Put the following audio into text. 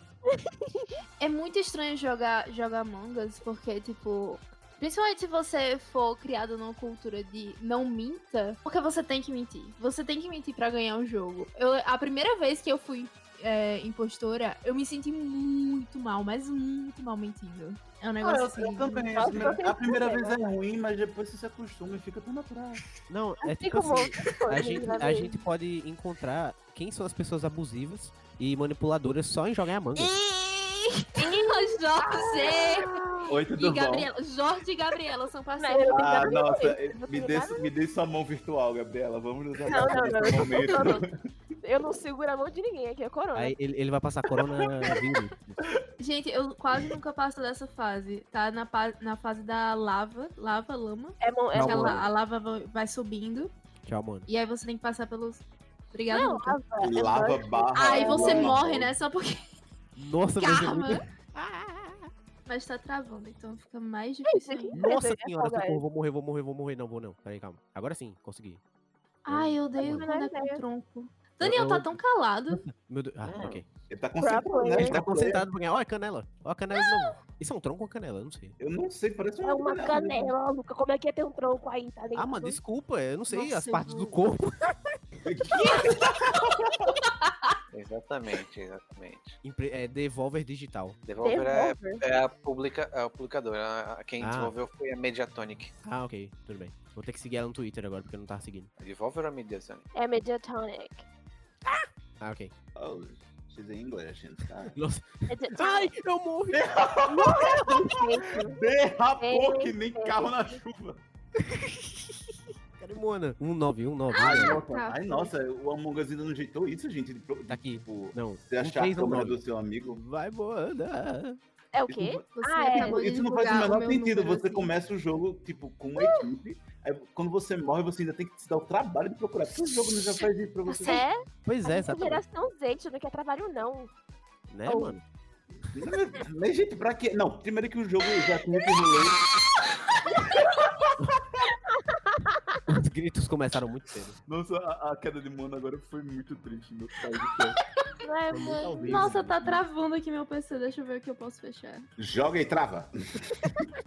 É muito estranho jogar, jogar Among Us, porque, tipo. Principalmente se você for criado numa cultura de não minta, porque você tem que mentir. Você tem que mentir pra ganhar o jogo. Eu, a primeira vez que eu fui é, impostora, eu me senti muito mal, mas muito mal mentindo. É um Ah, negócio eu, assim. eu também. Nossa, assim, eu a primeira também, vez é ruim, mas depois você se acostuma e fica tão natural. Não, é Assim tipo como assim, outras coisas, a gente, né, a velho? gente pode encontrar quem são as pessoas abusivas e manipuladoras só em jogar Among Us. Ih, José! Oi, tudo E bom? Gabriela, Jorge e Gabriela são Não, parceiros. eu- Ah, Gabriela, nossa, eu não me tenho dê, nada. me dê sua mão virtual, Gabriela. Vamos nos Não, não, não, nesse momento. não, não. Eu não seguro a mão de ninguém aqui, é corona. Aí ele, ele vai passar coronavírus. Gente, eu quase nunca passo dessa fase. Tá na, pa- na fase da lava, lava, lama. É mão, é Não, que mão- mano. ela- a lava vai- vai subindo. Tchau, mano. E aí você tem que passar pelos. Obrigada. Não, Luca. lava. é Lava banho. barra. Aí você lava morre, mão. né? Só porque. Nossa, Deus, é Karma. muito... Mas tá travando, então fica mais isso difícil. aqui- ainda. Nossa Desenha, senhora, Fall socorro, vou morrer, vou morrer, vou morrer. Não, vou não. Peraí, calma. Agora sim, consegui. Ai, eu odeio Mano. quando é Menor com ideia. tronco. Daniel eu- tá tão calado. Meu Deus. Ah, Hum. ok. Ele tá concentrado, né? Ele tá concentrado pra ganhar. Ó, é canela. Ó, a canela de novo. Isso é um tronco ou canela? Eu não sei. Eu não sei, parece É uma né? canela, Luca. Como é que é ter um tronco aí, tá ligado? Ah, mano, desculpa. Eu não sei Nossa, as partes do Lu. corpo. Exatamente, exatamente. Impre- É devolver digital. um Devolver é, Devolver. é a, publica, é a publicadora. a- a- Quem Ah. desenvolveu foi a Mediatonic. Ah, ok. Tudo bem. Vou ter que seguir ela no Twitter agora, porque eu não tava seguindo. Devolver ou Mediatonic? É Mediatonic. Ah, ok. Oh, she's in English, and stuff. Nossa. Ai, Mediatonic. eu morri. Perfeito. Derrapou Ei, que nem ei. carro na chuva. Cadê Moana? Um nove, um nove. Ai, Ah! um nove. nossa, tá. ai, nossa, o Among Us ainda não ajeitou isso, gente. de pro- Tá aqui. Tipo, Não. você um achar a três, um câmera nove. do seu amigo. Vai, Moana. É o isso quê? não Você Ah, é. acabou de tipo, Isso não faz o divulgar menor meu sentido. número, Você assim. começa o jogo, tipo, com uma equipe. Aí, quando você morre, você ainda tem que se dar o trabalho de procurar. Porque o jogo não já faz isso pra você. Você é? Pois é, A exatamente. geração Z, a gente não quer trabalho, não. Né, Oh. mano? Mas, mas, gente, pra quê? Não, primeiro que o jogo já tem esse rolê. Os gritos começaram muito cedo. Nossa, a, a queda de Mono agora foi muito triste, meu pai do céu. Não é, Foi muito mano? ao vivo. Nossa, tá travando aqui meu PC. Deixa eu ver o que eu posso fechar. Joga e trava.